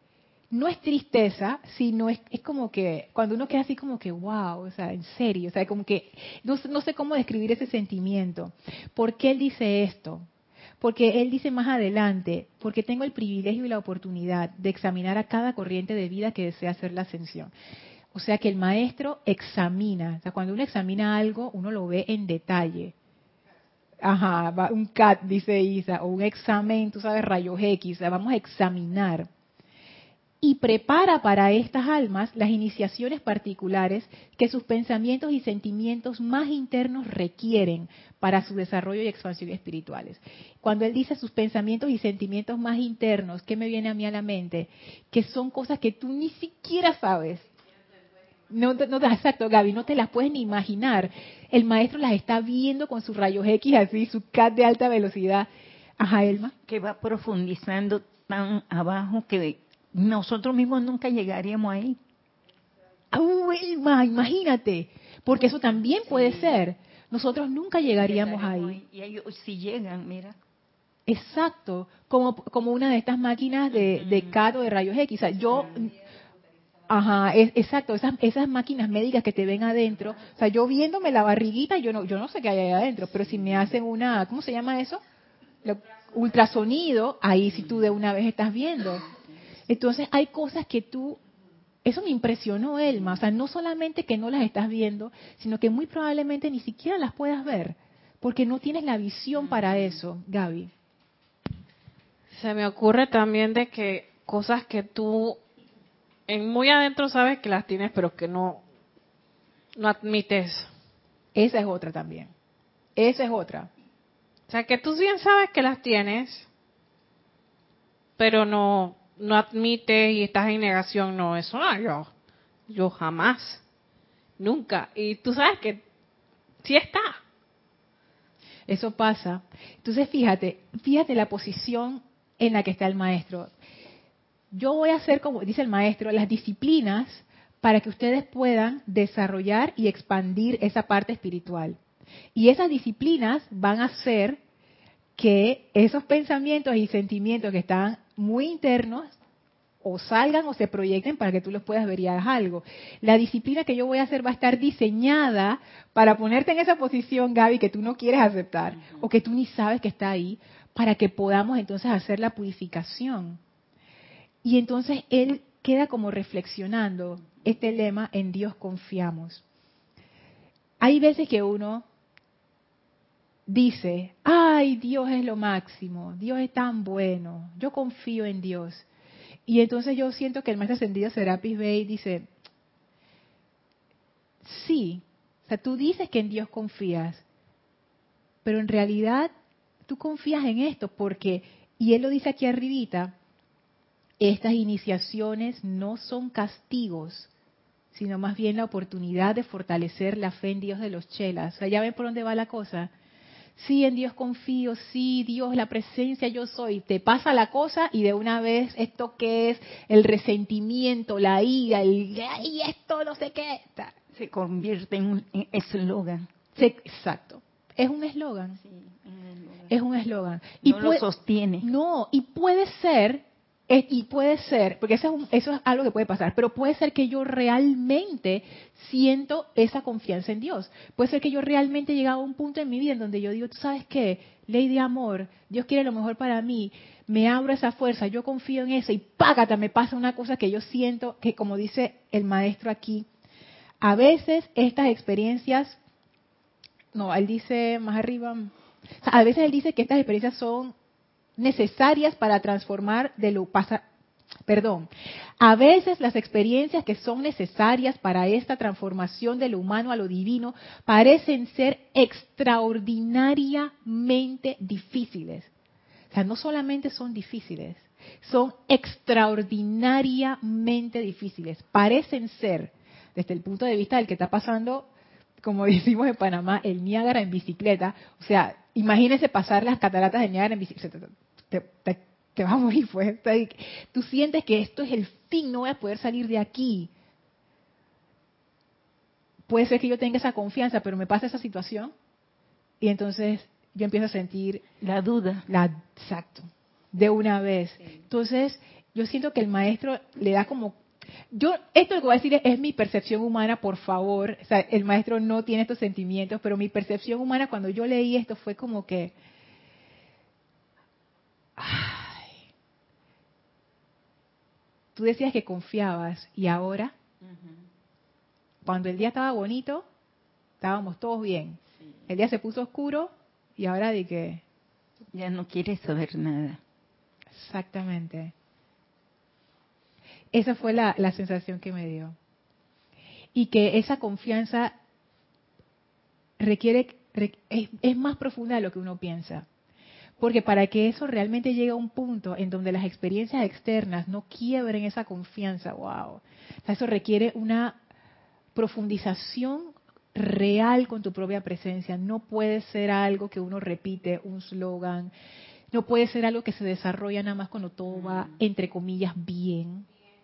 no es tristeza, sino es, es, como que cuando uno queda así como que, wow, o sea, en serio, o sea, como que no, no, sé cómo describir ese sentimiento. ¿Por qué él dice esto? Porque él dice más adelante, porque tengo el privilegio y la oportunidad de examinar a cada corriente de vida que desea hacer la ascensión. O sea que el maestro examina, o sea, cuando uno examina algo, uno lo ve en detalle. Ajá, un CAT, dice Isa, o un examen, tú sabes, rayos X, o sea, vamos a examinar y prepara para estas almas las iniciaciones particulares que sus pensamientos y sentimientos más internos requieren para su desarrollo y expansión espirituales. Cuando él dice sus pensamientos y sentimientos más internos, ¿qué me viene a mí a la mente? Que son cosas que tú ni siquiera sabes. No, no, exacto, Gaby, no te las puedes ni imaginar. El maestro las está viendo con sus rayos X así, su CAT de alta velocidad. Ajá, Elma. Que va profundizando tan abajo que nosotros mismos nunca llegaríamos ahí. imagínate, porque eso también puede ser. Nosotros nunca llegaríamos ahí. Y ellos si llegan, mira. Exacto, como, como una de estas máquinas de, de CAT o de rayos X. yo, ajá, exacto, esas, esas máquinas médicas que te ven adentro. O sea, yo viéndome la barriguita, yo no, yo no sé qué hay ahí adentro, pero si me hacen una, ¿cómo se llama eso? ultrasonido, ahí si tú de una vez estás viendo. Entonces hay cosas que tú, eso me impresionó, Elma, o sea, no solamente que no las estás viendo, sino que muy probablemente ni siquiera las puedas ver, porque no tienes la visión para eso, Gaby. Se me ocurre también de que cosas que tú en muy adentro sabes que las tienes, pero que no, no admites. Esa es otra también. Esa es otra. O sea, que tú bien sabes que las tienes, pero no, no admites y estás en negación, no, eso no, yo, yo jamás, nunca. Y tú sabes que sí está. Eso pasa. Entonces, fíjate, fíjate la posición en la que está el maestro. Yo voy a hacer, como dice el maestro, las disciplinas para que ustedes puedan desarrollar y expandir esa parte espiritual. Y esas disciplinas van a hacer que esos pensamientos y sentimientos que están muy internos o salgan o se proyecten para que tú los puedas ver y hagas algo. La disciplina que yo voy a hacer va a estar diseñada para ponerte en esa posición, Gaby, que tú no quieres aceptar o que tú ni sabes que está ahí, para que podamos entonces hacer la purificación. Y entonces él queda como reflexionando este lema, en Dios confiamos. Hay veces que uno dice, ay, Dios es lo máximo, Dios es tan bueno, yo confío en Dios. Y entonces yo siento que el maestro ascendido Serapis Bey dice, sí, o sea, tú dices que en Dios confías, pero en realidad tú confías en esto porque, y él lo dice aquí arribita, estas iniciaciones no son castigos, sino más bien la oportunidad de fortalecer la fe en Dios de los chelas. O sea, ya ven por dónde va la cosa sí, en Dios confío, sí, Dios, la presencia yo soy, te pasa la cosa y de una vez esto que es el resentimiento, la ira, el, y esto no sé qué, se convierte en un eslogan. Exacto, es un eslogan. Sí, es un eslogan. Y no lo sostiene. No, y puede ser y puede ser, porque eso es, eso es algo que puede pasar, pero puede ser que yo realmente siento esa confianza en Dios. Puede ser que yo realmente he llegado a un punto en mi vida en donde yo digo, tú sabes qué, ley de amor, Dios quiere lo mejor para mí, me abro esa fuerza, yo confío en eso y págata, me pasa una cosa que yo siento que, como dice el maestro aquí, a veces estas experiencias, no, él dice más arriba, a veces él dice que estas experiencias son necesarias para transformar de lo pasa, perdón, a veces las experiencias que son necesarias para esta transformación de lo humano a lo divino parecen ser extraordinariamente difíciles. O sea, no solamente son difíciles, son extraordinariamente difíciles. Parecen ser, desde el punto de vista del que está pasando, como decimos en Panamá, el Niágara en bicicleta. O sea, imagínese pasar las cataratas de Niágara en bicicleta te, vas a morir, pues. Tú sientes que esto es el fin, no voy a poder salir de aquí. Puede ser que yo tenga esa confianza, pero me pasa esa situación y entonces yo empiezo a sentir la duda. La, exacto, de una vez. Entonces, yo siento que el maestro le da como yo, esto lo que voy a decir es, mi percepción humana, por favor. O sea, el maestro no tiene estos sentimientos, pero mi percepción humana cuando yo leí esto fue como que, Ay. Tú decías que confiabas y ahora, cuando el día estaba bonito, estábamos todos bien. El día se puso oscuro y ahora de que... Ya no quieres saber nada. Exactamente. Esa fue la, sensación que me dio. Y que esa confianza requiere, es más profunda de lo que uno piensa. Porque para que eso realmente llegue a un punto en donde las experiencias externas no quiebren esa confianza, wow. eso requiere una profundización real con tu propia presencia. No puede ser algo que uno repite, un slogan. No puede ser algo que se desarrolla nada más cuando todo va, mm. entre comillas, bien.